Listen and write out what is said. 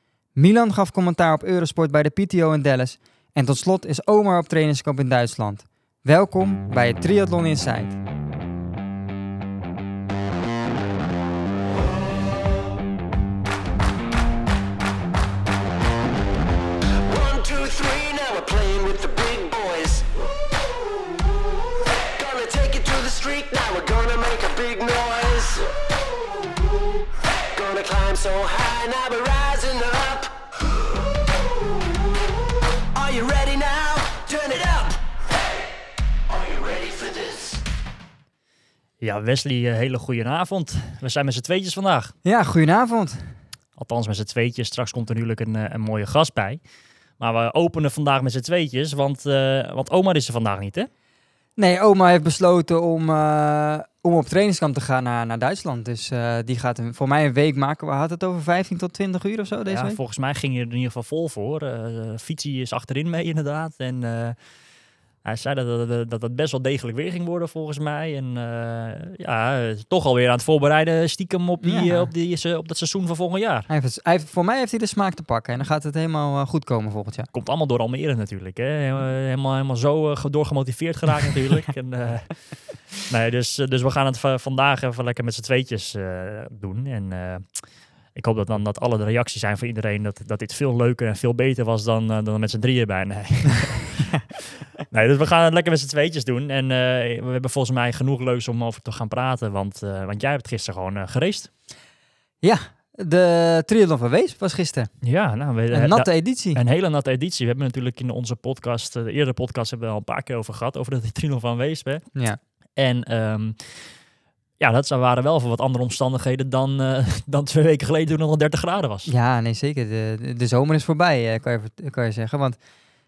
Milan gaf commentaar op Eurosport bij de PTO in Dallas. En tot slot is Omar op trainingskamp in Duitsland. Welkom bij het Triathlon Insight. Big noise. Gonna climb so high, now we're rising up. Are you ready now? Turn it up. Are you ready for this? Ja, Wesley, eh, hele goede avond. We zijn met z'n tweetjes vandaag. Ja, goedenavond. Althans met z'n tweetjes. Straks komt er natuurlijk een, eh, een mooie gast bij. Maar we openen vandaag met z'n tweetjes, want, eh, want Omar is er vandaag niet, hè? Nee, oma heeft besloten om, eh, om op trainingskamp te gaan naar, naar Duitsland. Dus eh, die gaat een, voor mij een week maken. We hadden het over 15 tot 20 uur of zo deze ja, week. volgens mij ging je er in ieder geval vol voor. Eh Fietsie is achterin mee inderdaad. En hij zei dat, dat, best wel degelijk weer ging worden volgens mij. En eh, ja, eh, toch alweer aan het voorbereiden stiekem op, die, Ja. eh, op, die, op dat seizoen van volgend jaar. Hij heeft, hij heeft- voor mij heeft hij de smaak te pakken en dan gaat het helemaal eh, goed komen volgend jaar. Komt allemaal door Almere natuurlijk. Hè? Helemaal, helemaal, zo eh, doorgemotiveerd geraakt natuurlijk. En, eh, nee, dus, eh, dus we gaan het va- vandaag even lekker met z'n tweetjes eh, doen. En eh, ik hoop dat dan dat alle de reacties zijn van iedereen dat, dat dit veel leuker en veel beter was dan, eh, dan met z'n drieën bij. Nee. nee, dus we gaan het lekker met z'n tweetjes doen. En eh, we hebben volgens mij genoeg leuks om over te gaan praten. Want, eh, want jij hebt gisteren gewoon geraced. Ja, de triathlon van Weesp was gisteren. Ja, nou, we, Een natte editie. Een hele natte editie. We hebben natuurlijk in onze podcast, de eerdere podcast, hebben we al een paar keer over gehad, over de Trino van Weesp. hè. Ja. En ehm, ja, dat waren wel voor wat andere omstandigheden dan, eh, dan twee weken geleden toen het al 30 graden was. ja, nee zeker. De, de, zomer is voorbij, eh, kan, je, kan je zeggen. Want